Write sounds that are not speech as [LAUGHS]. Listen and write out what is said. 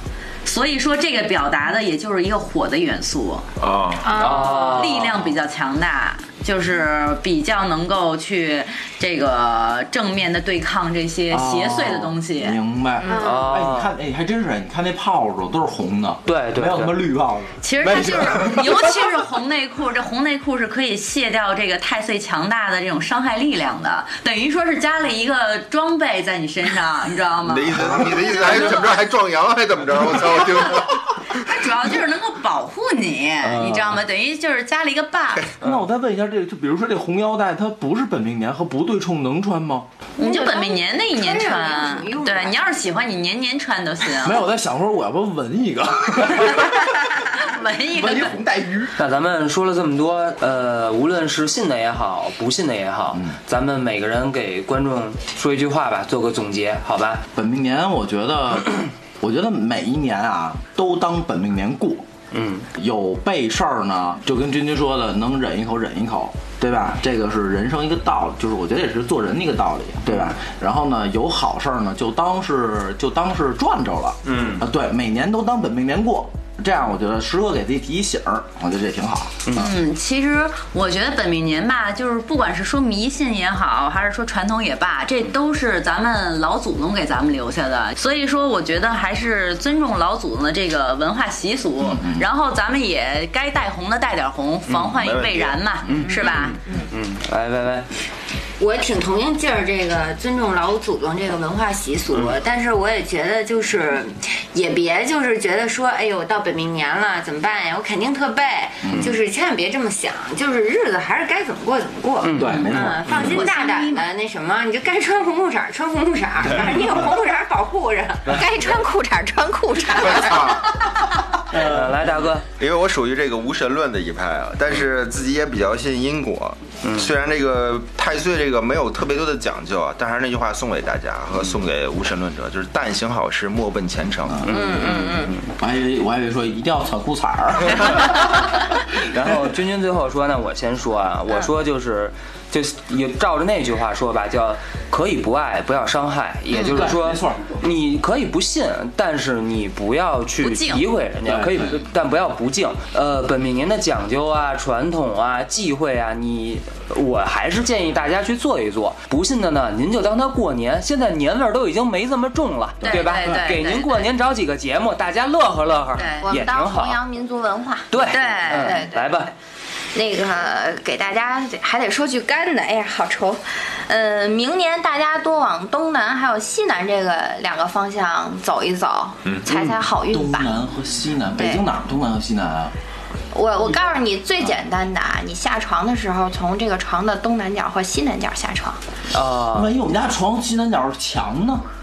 所以说这个表达的也就是一个火的元素，啊，啊，力量比较强大。就是比较能够去这个正面的对抗这啊些邪祟的东西，嗯哦明白。哎，你啊，看，哎，还真是，你看那炮竹都是红的，对对没有对他妈绿帽子。其实它就是， [LAUGHS] 尤其是红内裤，这红内裤是可以卸掉这个太岁强大的这种伤害力量的，等于说是加了一个装备在你身上，你知 [LAUGHS] 道你吗的？意思，你的意思还怎么着？还壮阳还怎么着？我操， [LAUGHS] 我听不它主要就是能够保护你，你知道吗？等于就是加了一个 buff。那我再问一下，这个就比如说这红腰带，它不是本命年和不对冲能穿吗？你就本命年那一年穿上穿了有什么用，啊对你要是喜欢，你年年穿都行。没有，我在想说我要不纹一个， [LAUGHS] 纹一个纹一红带鱼。那咱们说了这么多，呃，无论是信的也好，不信的也好，咱们每个人给观众说一句话吧，做个总结，好吧？本命年，我觉 [COUGHS] 得，我觉得每一年啊，都当本命年过。嗯，有背事儿呢，就跟君君说的，能忍一口忍一口，对吧？这个是人生一个道理，就是我觉得也是做人的一个道理，对吧？然后呢，有好事儿呢，就当是就当是赚着了，嗯啊，对，每年都当本命年过，这样我觉得时刻给自己提醒儿，我觉得这挺好。嗯，嗯，其实我觉得本命年吧，就是不管是说迷信也好，还是说传统也罢，这都是咱们老祖宗给咱们留下的。所以说，我觉得还是尊重老祖宗的这个文化习俗，然后咱们也该带红的带点红，防患于未然嘛，是吧？嗯，来来来，我挺同意劲儿这个尊重老祖宗这个文化习俗，嗯但是我也觉得就是，也别就是觉得说，哎呦，到本命年了怎么办呀？我肯定特背，嗯就是千万别这么想，就是日子还是该怎么过怎么过。对，没错。嗯，放心大胆的那什么，你就该穿红裤衩儿穿红 [LAUGHS] 裤衩儿，反正你有红裤衩儿保护着。该穿裤衩儿穿 [LAUGHS] 裤衩儿。操！呃，来大哥，因为我属于这个无神论的一派啊，但是自己也比较信因果。虽然这个太岁这个没有特别多的讲究啊，但还是那句话送给大家和送给无神论者，就是但行好事，莫问前程。嗯我还以为我还以为说一定要穿裤衩儿。然后君君最后说，那我先说啊，我说就是，就也照着那句话说吧，叫可以不爱，不要伤害，也就是对说，没错你可以不信，但是你不要去不敬诋毁人家，对可以对，但不要不敬。呃，本命年的讲究啊、传统啊、忌讳啊，你我还是建议大家去做一做。不信的呢，您就当它过年，现在年味儿都已经没这么重了，对吧对对？给对您过对年找几个节目，大家乐呵乐呵对我也挺们当好弘。扬民族文化。对，对嗯对对来吧，那个给大家还得说句干的，哎呀，好愁。呃，明年大家多往东南还有西南这个两个方向走一走，嗯踩踩好运东吧。南和西南，对北京哪儿东南和西南啊？我我告诉你最简单的啊，你下床的时候从这个床的东南角或西南角下床，啊、万一我们家床西南角是墙呢？